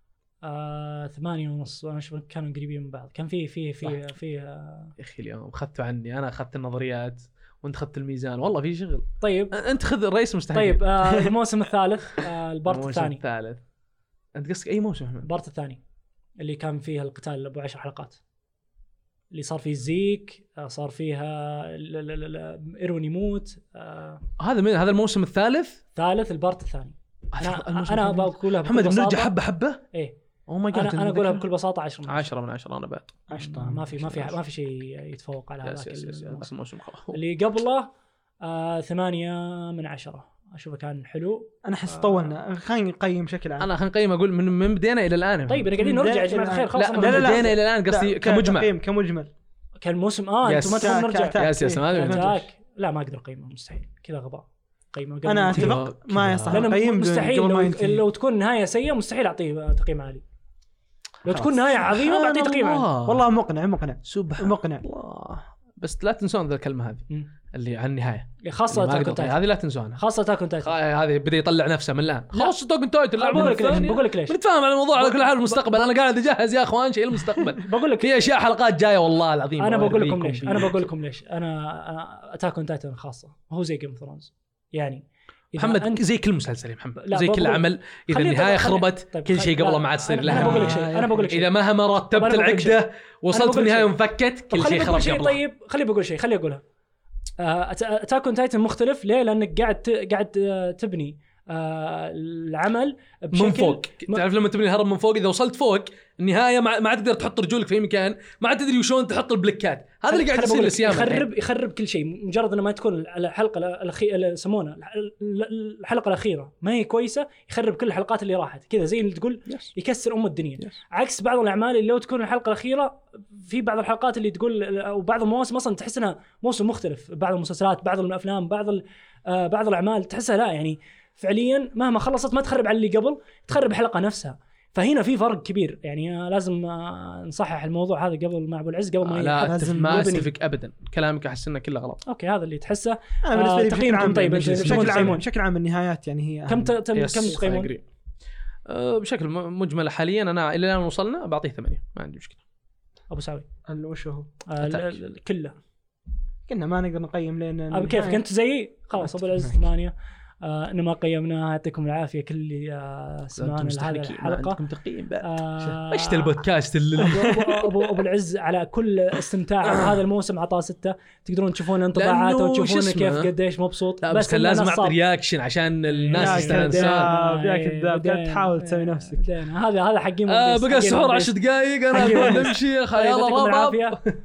آه ثمانية ونص وانا اشوف كانوا قريبين من بعض كان في في في في آه يا اخي اليوم اخذته عني انا اخذت النظريات وانت اخذت الميزان والله في شغل طيب انت خذ الرئيس مستحيل طيب آه الموسم الثالث آه البارت الموسم الثاني الثالث انت قصدك اي موسم احمد البارت الثاني اللي كان فيها القتال ابو عشر حلقات اللي صار فيه زيك آه صار فيها ال- ال- ال- ال- ايرون يموت آه هذا من هذا الموسم الثالث ثالث البارت الثاني هذا انا الموسم انا الثالث. بقولها بكل محمد بساطة. بنرجع حبه حبه ايه او ماي جاد انا انا اقولها بكل بساطه 10 10 من 10 انا بعد عشطة ما في ما في ما في شيء يتفوق على يس هذاك يس يس الموسم. هذا الموسم خلاص اللي قبله آه ثمانية من عشرة أشوفه كان حلو انا احس طولنا خلينا نقيم بشكل عام انا خلينا نقيم اقول من من بدينا الى الان طيب انا قاعدين نرجع يا جماعه الخير خلاص لا أنا من لا، لا، لا. بدينا الى الان لا، قصدي ك- كمجمل تقييم كمجمل كان موسم اه انتم ما تبون يس. تا- نرجع تا- تا- يس يس ما أدري. تاك لا ما اقدر اقيمه مستحيل كذا غباء قيمه قبل انا ما ينتهي. اتفق ما يصح لانه نقيم مستحيل قبل ما لو, ينتهي. لو تكون نهايه سيئه مستحيل اعطيه تقييم عالي لو تكون نهايه عظيمه سبحان بعطيه تقييم عالي الله. والله مقنع مقنع سبحان مقنع. الله بس لا تنسون ذا الكلمه هذه مم. اللي عن النهايه خاصه اللي ما تاك أقدر- أون تايتن هذه لا تنسونها خاصه تاك أون خ- تايتن هذا بدا يطلع نفسه من الان خلاص توكن تايتل بقول لك ليش بقول لك ليش بنتفاهم على الموضوع على كل حال المستقبل انا قاعد اجهز يا اخوان شيء المستقبل بقول لك في اشياء حلقات جايه والله العظيم انا الله بقول لكم يرضيكم ليش فيه. انا بقول لكم ليش انا اتاك اون تايتن خاصه هو زي جيم اوف ثرونز يعني إذا محمد أنت- زي كل مسلسل يا محمد لا، زي كل بقول- عمل اذا خليني- النهايه خليني- خربت طيب، كل خل- شيء لا، قبله ما عاد تصير أنا- انا لها بقول لك شيء انا بقول لك شيء اذا مهما طب رتبت أنا بقول لك شيء. العقده وصلت بقول في لك النهايه شيء. وانفكت طب كل خليني شيء بقول خرب شيء قبله طيب خليني بقول شيء خليني اقولها اتاك اون تايتن مختلف ليه؟ لانك قاعد ت- قاعد آه، تبني آه، العمل بشكل من فوق ما- تعرف لما تبني الهرم من فوق اذا وصلت فوق النهايه ما ما عاد تقدر تحط رجولك في أي مكان ما عاد تدري وشون تحط البلكات هذا اللي قاعد خليني يصير بقول لك، لسيام يخرب يخرب كل شيء مجرد انه ما تكون الحلقه الاخيره يسمونها الح- ال- الحلقه الاخيره ما هي كويسه يخرب كل الحلقات اللي راحت كذا زي اللي تقول يكسر ام الدنيا Yes. عكس بعض الاعمال اللي لو تكون الحلقه الاخيره في بعض الحلقات اللي تقول او بعض المواسم اصلا تحس انها موسم مختلف بعض المسلسلات بعض الافلام بعض ال- آه، بعض الاعمال تحسها لا يعني فعليا مهما خلصت ما تخرب على اللي قبل تخرب الحلقه نفسها فهنا في فرق كبير يعني آه، لازم آه، نصحح الموضوع هذا قبل مع ابو العز قبل ما ينحط. آه، لا أتف- لازم ما يبني. اتفق ابدا كلامك احس انه كله غلط اوكي هذا اللي تحسه انا بالنسبه آه، لي بشكل تقييمكم عام طيب، بالمجلس. بشكل بشكل عام. عام بشكل عام النهايات يعني هي كم أهم. ت- تم- Yes, كم I تقيمون؟ agree. أه، بشكل م- مجمل حاليا انا الى الان وصلنا بعطيه ثمانيه ما عندي مشكله ابو سعوي ال- وش هو؟ آه، ال- أتاك. ال- ال- كله كنا ما نقدر نقيم لان أبو كيف النهاية- كنت زيي خلاص ابو العز أتفق معك. ثمانية آه ان ما قيمناها يعطيكم العافيه كل اللي آه سمعنا انتم لهذه مستهلكين ما الحلقه عندكم تقييم بعد آه، ايش ذا البودكاست اللي أبو- أبو- ابو ابو العز على كل استمتاع بهذا الموسم اعطاه سته تقدرون تشوفون انطباعاته آه. لأنه شو وتشوفون اسمه؟ كيف قديش مبسوط لا بس كان إنه لازم نصاب. اعطي رياكشن عشان يا الناس كذاب. تستانسون يا إيه، كذاب، قاعد بدينا. تحاول تسوي نفسك. بدينا. هذا هذا حقين آه ون بيس، بقى حقين السحور ون بيس. عشر دقائق انا حقين ون أبغى بيس. نمشي خ- طيب، يلا يعطيكم بابا العافيه